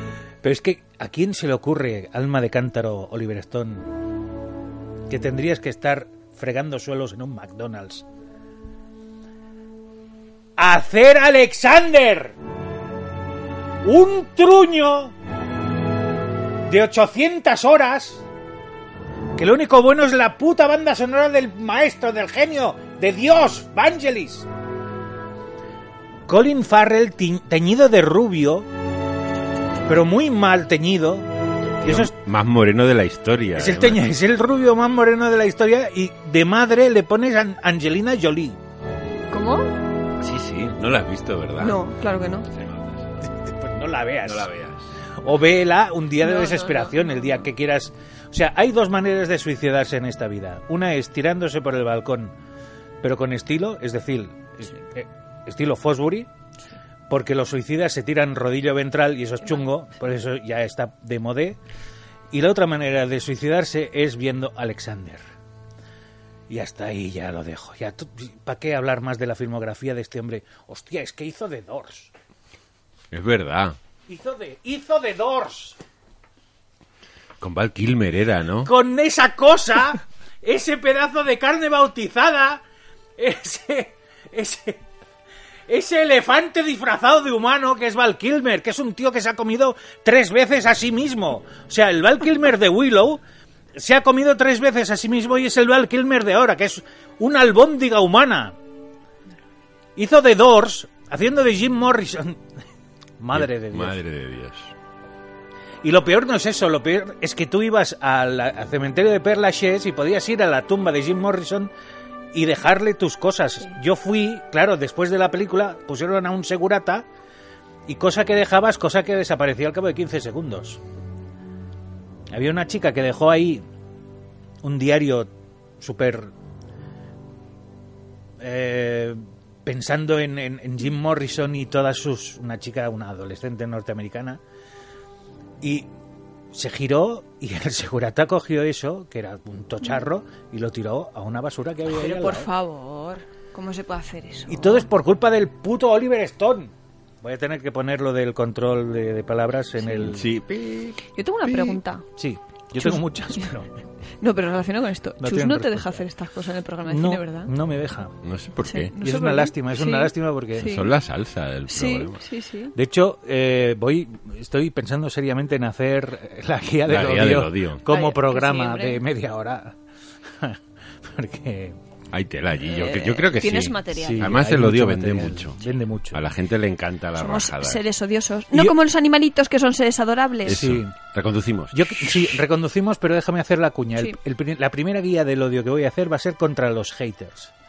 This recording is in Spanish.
Pero es que, ¿a quién se le ocurre, alma de cántaro, Oliver Stone, que tendrías que estar fregando suelos en un McDonald's. hacer Alexander un truño de 800 horas que lo único bueno es la puta banda sonora del maestro, del genio, de Dios, Vangelis. Colin Farrell ti- teñido de rubio, pero muy mal teñido. Y eso es Más moreno de la historia. es el, además. teña- es el rubio más moreno de la historia y de madre le pones a Angelina Jolie. ¿Cómo? Sí, sí. No la has visto, ¿verdad? No, claro que no. Se nota, se nota. Pues no la veas. No la veas. O vela un día de No, no, desesperación, el día que quieras. O sea, hay dos maneras de suicidarse en esta vida. Una es tirándose por el balcón, pero con estilo, es decir, es- eh, estilo Fosbury, porque los suicidas se tiran rodillo ventral y eso es chungo, por eso ya está de modé. Y la otra manera de suicidarse es viendo Alexander. Y hasta ahí ya lo dejo. Ya, ¿Para qué hablar más de la filmografía de este hombre? Hostia, es que hizo de Doors. Es verdad. Hizo de, hizo de Doors. Con Val Kilmer era, ¿no? con esa cosa, ese pedazo de carne bautizada, ese, ese, ese elefante disfrazado de humano que es Val Kilmer, que es un tío que se ha comido tres veces a sí mismo. O sea, el Val Kilmer de Willow se ha comido tres veces a sí mismo y es el Val Kilmer de ahora, que es una albóndiga humana. Hizo The Doors haciendo de Jim Morrison. Madre de Dios. Madre de Dios. Y lo peor no es eso, lo peor es que tú ibas al, al cementerio de Père Lachaise y podías ir a la tumba de Jim Morrison y dejarle tus cosas. Yo fui, claro, después de la película pusieron a un segurata y cosa que dejabas, cosa que desaparecía al cabo de 15 segundos. Había una chica que dejó ahí un diario súper... eh, pensando en, en- en Jim Morrison y todas sus... Una chica, una adolescente norteamericana, y se giró y el segurata cogió eso, que era un tocharro, y lo tiró a una basura que había ahí Pero al por lado. favor, ¿cómo se puede hacer eso? Y todo es por culpa del puto Oliver Stone. Voy a tener que poner lo del control de, de palabras en el... Sí. Yo tengo una pregunta. Sí, yo Chus. tengo muchas, pero... No, pero relacionado con esto. No Chus tienen no te respuesta. deja hacer estas cosas en el programa de No, cine, ¿verdad? no me deja. No sé por Sí, qué. no Y sé es por una qué. lástima, es una Sí. lástima porque- Sí. Son la salsa del Sí, programa. sí, sí. De hecho, eh, voy, estoy pensando seriamente en hacer la guía del, La guía odio, del odio. como Ay, programa sí, hombre. de media hora. porque... Hay tela allí. Yo, Eh, yo creo que tienes sí. material. sí, Además, hay el mucho odio vende material. mucho. Vende mucho. A la gente le encanta la Somos rajada. seres odiosos. Y No yo- como los animalitos que son seres adorables. Eso. Sí. Reconducimos. Yo, sí, reconducimos, pero déjame hacer la cuña. El- Sí. el pri- la primera guía del odio que voy a hacer va a ser contra los haters.